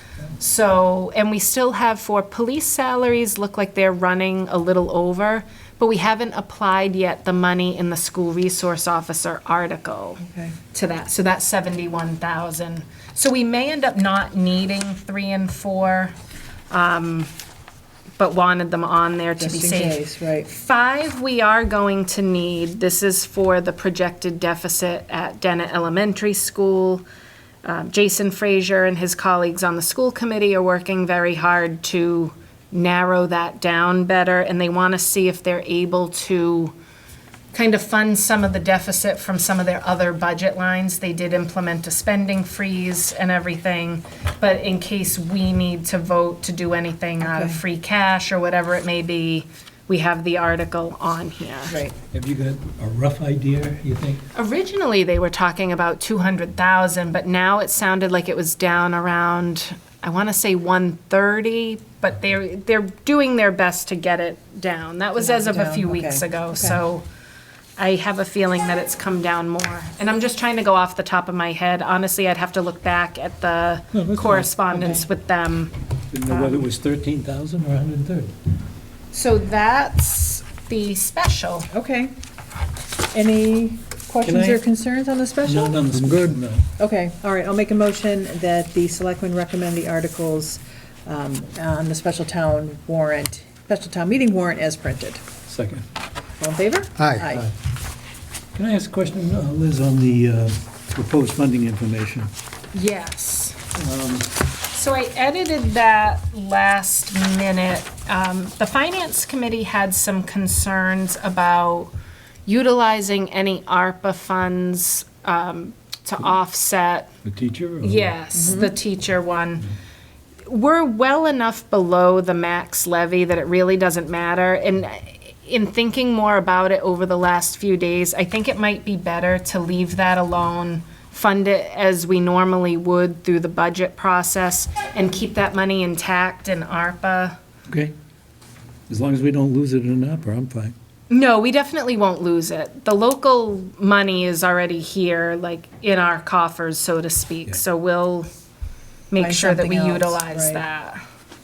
So, and we still have for police salaries, look like they're running a little over, but we haven't applied yet the money in the school resource officer article Okay. to that, so that's seventy-one thousand. So we may end up not needing three and four, um, but wanted them on there to be Just in safe. case, right. Five, we are going to need, this is for the projected deficit at Dena Elementary School. Um, Jason Frazier and his colleagues on the school committee are working very hard to narrow that down better, and they want to see if they're able to kind of fund some of the deficit from some of their other budget lines. They did implement a spending freeze and everything, but in case we need to vote to do anything out of Okay. free cash or whatever it may be, we have the article on here. Right. Have you got a rough idea, you think? Originally, they were talking about 200,000, but now it sounded like it was down around, I want to say 130, but they're, they're doing their best to get it down. That was knock as it of a down, few okay, weeks ago, okay. so I have a feeling that it's come down more. And I'm just trying to go off the top of my head. Honestly, I'd have to look back at the No, that's fine. correspondence with them. Didn't know whether it was 13,000 or 130. So that's the special. Okay. Any questions I- or concerns on the special? None on the. Good. No. Okay, all right, I'll make a motion that the selectmen recommend the articles um, on the special town warrant, special town meeting warrant as printed. Second. All in favor? Aye. Aye. Can I ask a question, uh, Liz, on the uh, proposed funding information? Yes. So I edited that last minute. Um, The Finance Committee had some concerns about utilizing any ARPA funds um, to offset The teacher? or- Yes, Mm-hmm. the teacher one. We're well enough below the max levy that it really doesn't matter. And in thinking more about it over the last few days, I think it might be better to leave that alone, fund it as we normally would through the budget process, and keep that money intact in ARPA. Okay. As long as we don't lose it in opera, I'm fine. No, we definitely won't lose it. The local money is already here, like in our coffers, so to speak, so we'll make Buy sure that we something else, utilize right. that.